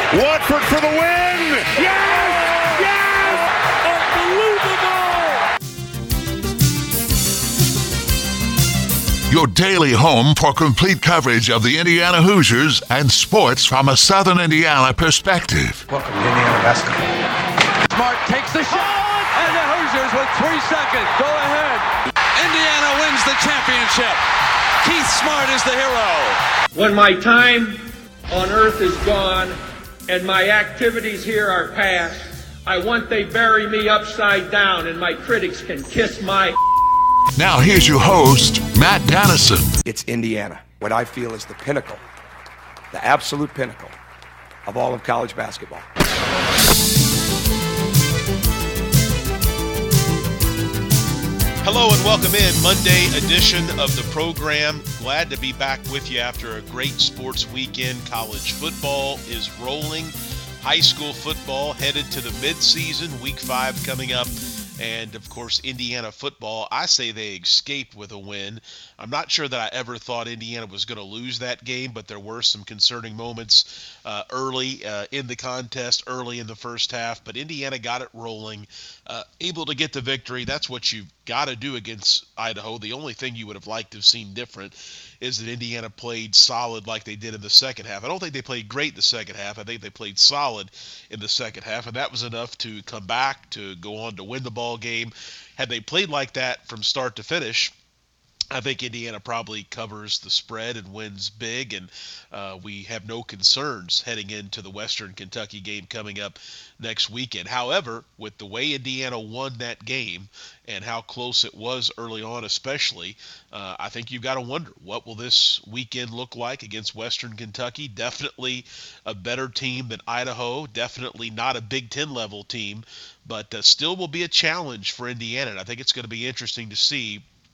Watford for the win! Yes! Yes! Unbelievable! Your daily home for complete coverage of the Indiana Hoosiers and sports from a Southern Indiana perspective. Welcome to Indiana basketball. Smart takes the shot, and the Hoosiers with three seconds go ahead. Indiana wins the championship. Keith Smart is the hero. When my time on earth is gone and my activities here are past, I want they bury me upside down and my critics can kiss my. Now here's your host, Matt Dennison. It's Indiana, what I feel is the pinnacle, the absolute pinnacle of all of college basketball. Hello and welcome in Monday edition of the program. Glad to be back with you after a great sports weekend. College football is rolling. High school football headed to the midseason, week 5 coming up and of course Indiana football. I say they escaped with a win. I'm not sure that I ever thought Indiana was going to lose that game, but there were some concerning moments uh, early uh, in the contest, early in the first half. But Indiana got it rolling, uh, able to get the victory. That's what you've got to do against Idaho. The only thing you would have liked to have seen different is that Indiana played solid like they did in the second half. I don't think they played great the second half. I think they played solid in the second half, and that was enough to come back to go on to win the ball game. Had they played like that from start to finish, I think Indiana probably covers the spread and wins big, and uh, we have no concerns heading into the Western Kentucky game coming up next weekend. However, with the way Indiana won that game and how close it was early on, especially, uh, I think you've got to wonder what will this weekend look like against Western Kentucky. Definitely a better team than Idaho. Definitely not a Big Ten level team, but uh, still will be a challenge for Indiana. And I think it's going to be interesting to see